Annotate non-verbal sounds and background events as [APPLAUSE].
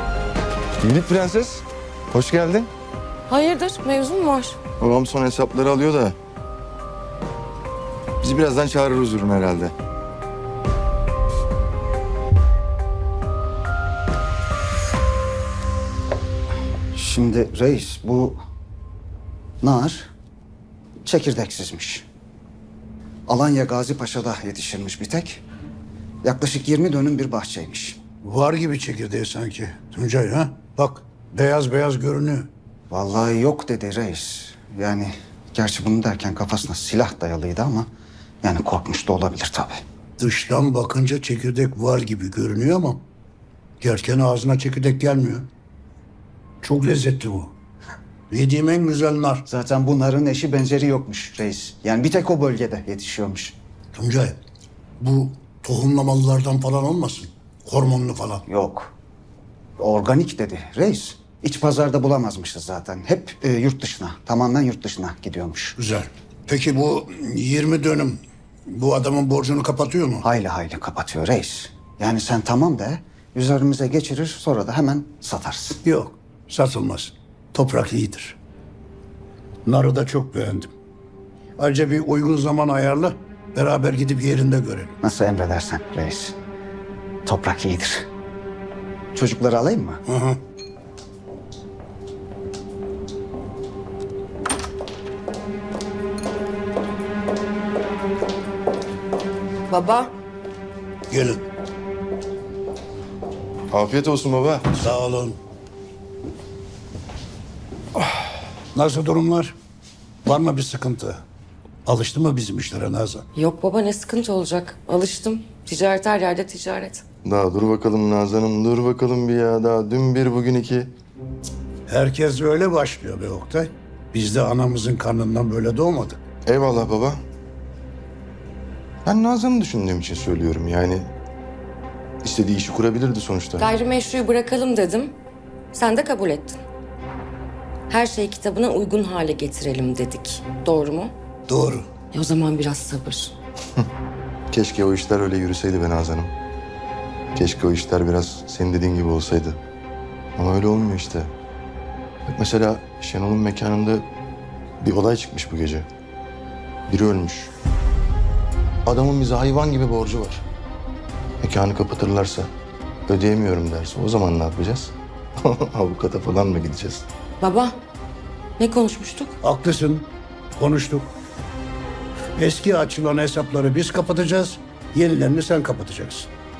İyilik prenses. Hoş geldin. Hayırdır? Mevzu mu var? Babam son hesapları alıyor da. Bizi birazdan çağırır huzuruna herhalde. Şimdi reis bu nar çekirdeksizmiş. Alanya Gazi Paşa'da yetişirmiş bir tek. Yaklaşık 20 dönüm bir bahçeymiş. Var gibi çekirdeği sanki. Tuncay ha? Bak beyaz beyaz görünüyor. Vallahi yok dedi reis. Yani gerçi bunu derken kafasına silah dayalıydı ama yani korkmuş da olabilir tabii. Dıştan bakınca çekirdek var gibi görünüyor ama yerken ağzına çekirdek gelmiyor. Çok lezzetli bu. Yediğim en güzel nar. Zaten bu narın eşi benzeri yokmuş reis. Yani bir tek o bölgede yetişiyormuş. Tuncay bu tohumlamalılardan falan olmasın. Hormonlu falan. Yok. Organik dedi reis. İç pazarda bulamazmışız zaten. Hep e, yurt dışına, tamamen yurt dışına gidiyormuş. Güzel. Peki bu 20 dönüm bu adamın borcunu kapatıyor mu? Hayli hayli kapatıyor reis. Yani sen tamam de üzerimize geçirir sonra da hemen satarsın. Yok satılmaz. Toprak iyidir. Narı da çok beğendim. Ayrıca bir uygun zaman ayarla. Beraber gidip yerinde görelim. Nasıl emredersen reis. Toprak iyidir. Çocukları alayım mı? Hı hı. Baba. Gelin. Afiyet olsun baba. Sağ olun. Ah, Nasıl durumlar? Var mı bir sıkıntı? Alıştı mı bizim işlere Nazan? Yok baba ne sıkıntı olacak? Alıştım. Ticaret her yerde ticaret. Daha dur bakalım Nazan'ım. Dur bakalım bir ya. Daha dün bir bugün iki. Herkes öyle başlıyor be Oktay. Biz de anamızın karnından böyle doğmadık. Eyvallah baba. Ben Nazan'ı düşündüğüm için söylüyorum yani. istediği işi kurabilirdi sonuçta. Gayrimeşruyu bırakalım dedim. Sen de kabul ettin. Her şeyi kitabına uygun hale getirelim dedik. Doğru mu? Doğru. E o zaman biraz sabır. [LAUGHS] Keşke o işler öyle yürüseydi be Nazan'ım. Keşke o işler biraz senin dediğin gibi olsaydı. Ama öyle olmuyor işte. Bak mesela Şenol'un mekanında bir olay çıkmış bu gece. Biri ölmüş. Adamın bize hayvan gibi borcu var. Mekanı kapatırlarsa, ödeyemiyorum derse o zaman ne yapacağız? [LAUGHS] Avukata falan mı gideceğiz? Baba, ne konuşmuştuk? Haklısın. Konuştuk. Eski açılan hesapları biz kapatacağız. Yenilerini sen kapatacaksın.